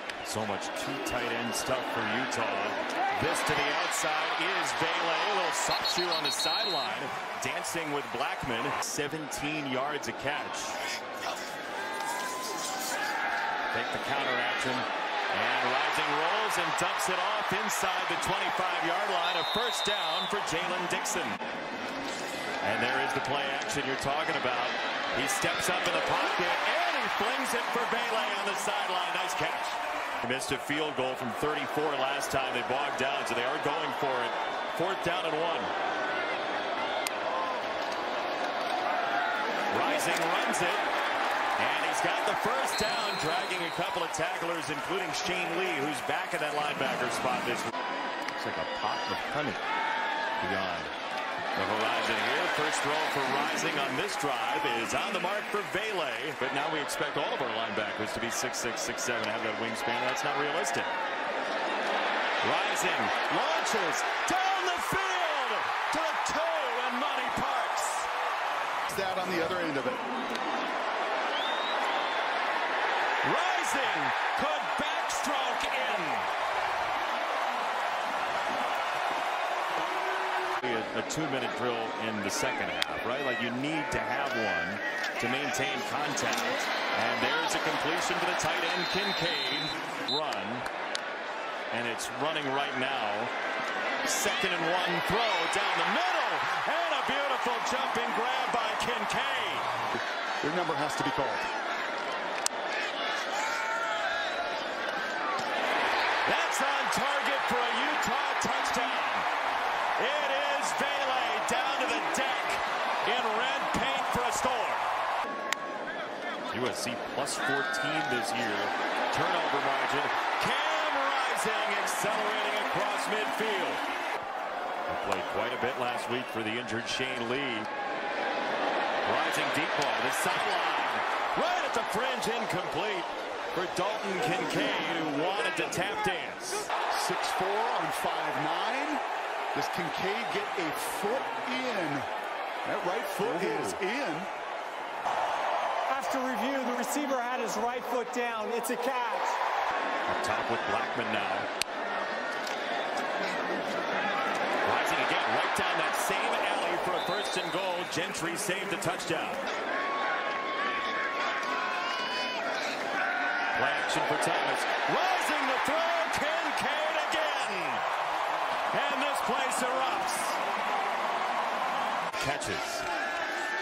So much two tight end stuff for Utah. This to the outside is Bailey. A little soft shoe on the sideline. Dancing with Blackmon. 17 yards a catch. Take the counter action. And Rising rolls and dumps it off inside the 25-yard line. A first down for Jaylen Dixon. And there is the play action you're talking about. He steps up in the pocket and he flings it for Bailey on the sideline. Nice catch. He missed a field goal from 34 last time. They bogged down, so they are going for it. Fourth down and one. Rising runs it. And he's got the first down, dragging a couple of tacklers, including Shane Lee, who's back in that linebacker spot this week. Looks like a pot of honey beyond the horizon here. First throw for Rising on this drive is on the mark for Vele. But now we expect all of our linebackers to be 6'6", 6'7", have that wingspan. That's not realistic. Rising, launches, down the field to the toe, and Money Parks. That on the other end of it. Rising could backstroke in. A, a two-minute drill in the second half, right? Like you need to have one to maintain contact. And there's a completion to the tight end, Kincaid. Run. And it's running right now. Second and one throw down the middle. And a beautiful jumping grab by Kincaid. Your number has to be called. That's on target for a Utah touchdown. It is Vele down to the deck in red paint for a score. USC plus 14 this year. Turnover margin. Cam Rising accelerating across midfield. He played quite a bit last week for the injured Shane Lee. Rising deep ball, to the sideline. Right at the fringe, incomplete for Dalton Kincaid, who wanted to tap dance. 6'4 on 5'9. Does Kincaid get a foot in? That right foot Ooh. is in. After review, the receiver had his right foot down. It's a catch. Up top with Blackmon now. Rising again, right down that same alley for a first and goal. Gentry saved the touchdown. Action for Thomas. Rising the throw, Kincaid again. And this place erupts. Catches.